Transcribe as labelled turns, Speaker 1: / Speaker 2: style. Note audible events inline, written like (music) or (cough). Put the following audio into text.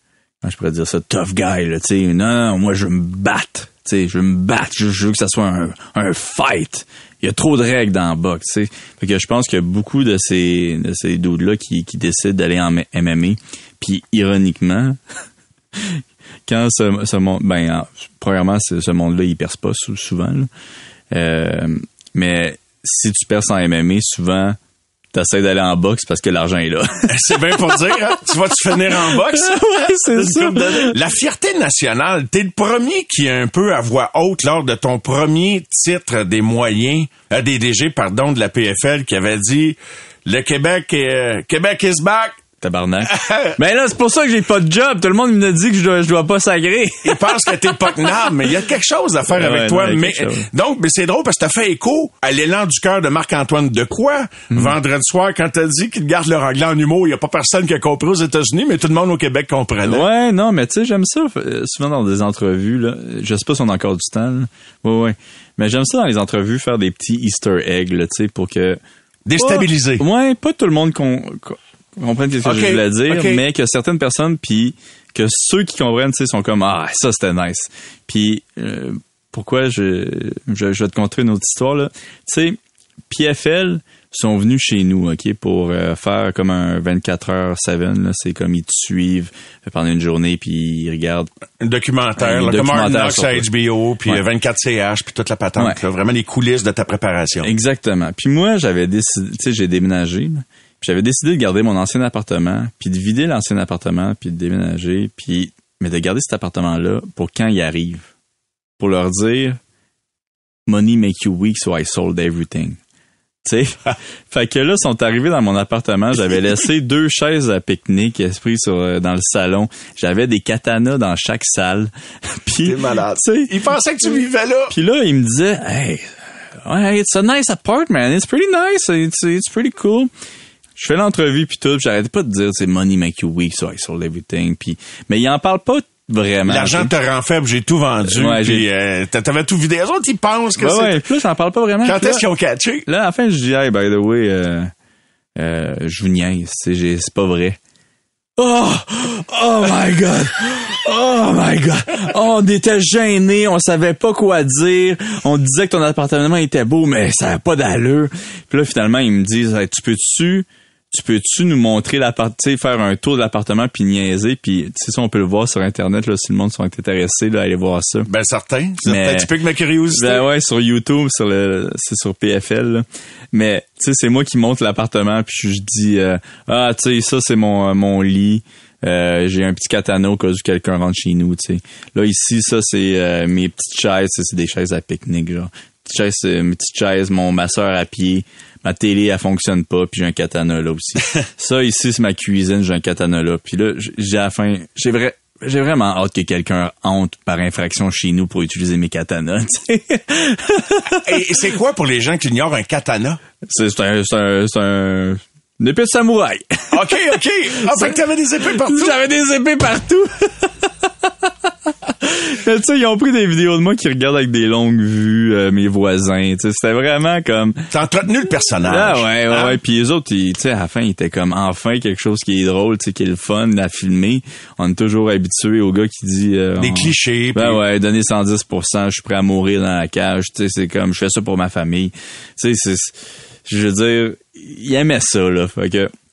Speaker 1: comment je pourrais dire ça? Tough guy, là, tu sais. Non, non, moi, je me battre. Tu sais, je veux me battre. Je, veux que ça soit un, fight. Il y a trop de règles dans la boxe. Fait que je pense a beaucoup de ces, de ces dudes-là qui, qui décident d'aller en MMA. Puis, ironiquement, (laughs) quand ce, ce monde, ben, en- premièrement, ce, monde-là, il perce pas sou- souvent, là. Euh, mais si tu perces en MMA, souvent, t'essaies d'aller en boxe parce que l'argent est là. (laughs)
Speaker 2: C'est bien pour dire, hein? Tu vas-tu finir en boxe? (laughs)
Speaker 1: ouais, c'est ça.
Speaker 2: de- La fierté nationale, t'es le premier qui a un peu à voix haute lors de ton premier titre des moyens, euh, des DG, pardon, de la PFL qui avait dit le Québec est, euh, Québec is back.
Speaker 1: Tabarnak. Mais (laughs) là, c'est pour ça que j'ai pas de job. Tout le monde me dit que je dois, je dois pas s'agréer. (laughs)
Speaker 2: Il pense que t'es pas tenable, mais il y a quelque chose à faire
Speaker 1: Ouais,
Speaker 2: avec
Speaker 1: ouais,
Speaker 2: toi.
Speaker 1: non,
Speaker 2: mais donc, mais c'est drôle parce que t'as fait écho à l'élan du cœur de Marc-Antoine de quoi
Speaker 1: Hmm.
Speaker 2: vendredi soir quand t'as dit qu'il garde leur anglais en humour. Il y a pas personne qui a compris aux États-Unis, mais tout le monde au Québec comprenait.
Speaker 1: Ouais, non, mais tu sais, j'aime ça euh, souvent dans des entrevues. Là. Je sais pas si on a encore du temps. Là. Ouais, ouais. Mais j'aime ça dans les entrevues faire des petits Easter eggs, tu sais, pour que
Speaker 2: Déstabilisé.
Speaker 1: Pas- ouais, pas tout le monde con- comprenne ce que je voulais dire, mais que certaines personnes, puis que ceux qui comprennent, tu sais, sont comme ah ça c'était nice. Puis euh, pourquoi je, je je vais te conter une autre histoire là. Tu sais, PFL sont venus chez nous, ok, pour euh, faire comme un 24 heures 7 là. C'est comme ils te suivent pendant une journée puis ils regardent
Speaker 2: Un documentaire,
Speaker 1: Un
Speaker 2: là,
Speaker 1: documentaire toi.
Speaker 2: HBO, puis
Speaker 1: Ouais.
Speaker 2: euh, 24CH, puis toute la patente.
Speaker 1: Ouais.
Speaker 2: là. vraiment les coulisses de ta préparation.
Speaker 1: Exactement. Puis moi, j'avais décidé, tu sais, j'ai déménagé. là. J'avais décidé de garder mon ancien appartement, puis de vider l'ancien appartement, puis de déménager, puis mais de garder cet appartement-là pour quand il arrive, pour leur dire money make you weak, so I sold everything. Tu sais, (laughs) fait que là, ils sont arrivés dans mon appartement. J'avais laissé (laughs) deux chaises à pique-nique esprit sur euh, dans le salon. J'avais des katanas dans chaque salle. (laughs) Puis,
Speaker 2: T'es malade. Ils pensaient que tu vivais là.
Speaker 1: puis là, il me disait, hey, it's a nice apartment. It's pretty nice. It's, it's pretty cool. Je fais l'entrevue puis tout, j'arrêtais pas de dire c'est money make you weak, so I sold everything. Puis mais il en parle pas vraiment.
Speaker 2: L'argent te rend faible, j'ai tout vendu.
Speaker 1: Ouais,
Speaker 2: puis euh, t'a- t'avais tout vidé. Les autres, ils pensent que c'est...
Speaker 1: Ouais, là, j'en parle pas vraiment.
Speaker 2: Quand est-ce qu'ils ont catché?
Speaker 1: là, à la fin, je dis, hey, by the way, euh, euh, je vous niaise, c'est pas vrai. Oh, oh my god. Oh my god. Oh, on était gênés, on savait pas quoi dire. On disait que ton appartement était beau, mais ça n'a pas d'allure. Puis là, finalement, ils me disent, Hey, tu peux-tu, tu peux-tu nous montrer l'appartement, faire un tour de l'appartement puis niaiser, puis tu sais ça, on peut le voir sur internet là, si le monde sont intéressés là, aller voir ça.
Speaker 2: Ben certain. C'est
Speaker 1: Mais-
Speaker 2: un petit peu que ma curiosité.
Speaker 1: Ben ouais, sur YouTube, sur le, c'est sur PFL. là. Mais tu sais, c'est moi qui monte l'appartement puis je dis euh, ah tu sais ça c'est mon euh, mon lit. Euh, j'ai un petit katana au cas où quelqu'un rentre chez nous, tu sais. Là ici ça c'est euh, mes petites chaises, c'est des chaises à pique-nique genre. Petites chaises, euh, mes petites chaises, mon masseur à pied. Ma télé, elle fonctionne pas, puis j'ai un katana là aussi. (laughs) ça ici, c'est ma cuisine, j'ai un katana là. Puis là, j'ai la fin, j'ai vrai, j'ai vraiment hâte que quelqu'un entre par infraction chez nous pour utiliser mes katanas. (laughs)
Speaker 2: Et c'est quoi pour les gens qui ignorent un katana?
Speaker 1: C'est un, c'est un, c'est un, une épée de samouraï.
Speaker 2: OK, OK. Ah, fait que t'avais des épées (laughs) partout.
Speaker 1: J'avais des épées partout. (laughs) Tu sais, ils ont pris des vidéos de moi qui regardent avec des longues vues euh, mes voisins. C'était vraiment comme.
Speaker 2: T'as entretenu le personnage.
Speaker 1: Ah ouais, ouais,
Speaker 2: Hein?
Speaker 1: ouais. Puis les autres, ils, à la fin, ils étaient comme enfin quelque chose qui est drôle, qui est le fun à filmer. On est toujours habitué au gars qui dit. euh,
Speaker 2: Des
Speaker 1: on-
Speaker 2: clichés.
Speaker 1: Ben
Speaker 2: puis-
Speaker 1: ouais, donner 110%, je suis prêt à mourir dans la cage. C'est comme, je fais ça pour ma famille. Tu sais, c'est, je veux dire, il aimait ça, là. Fait que,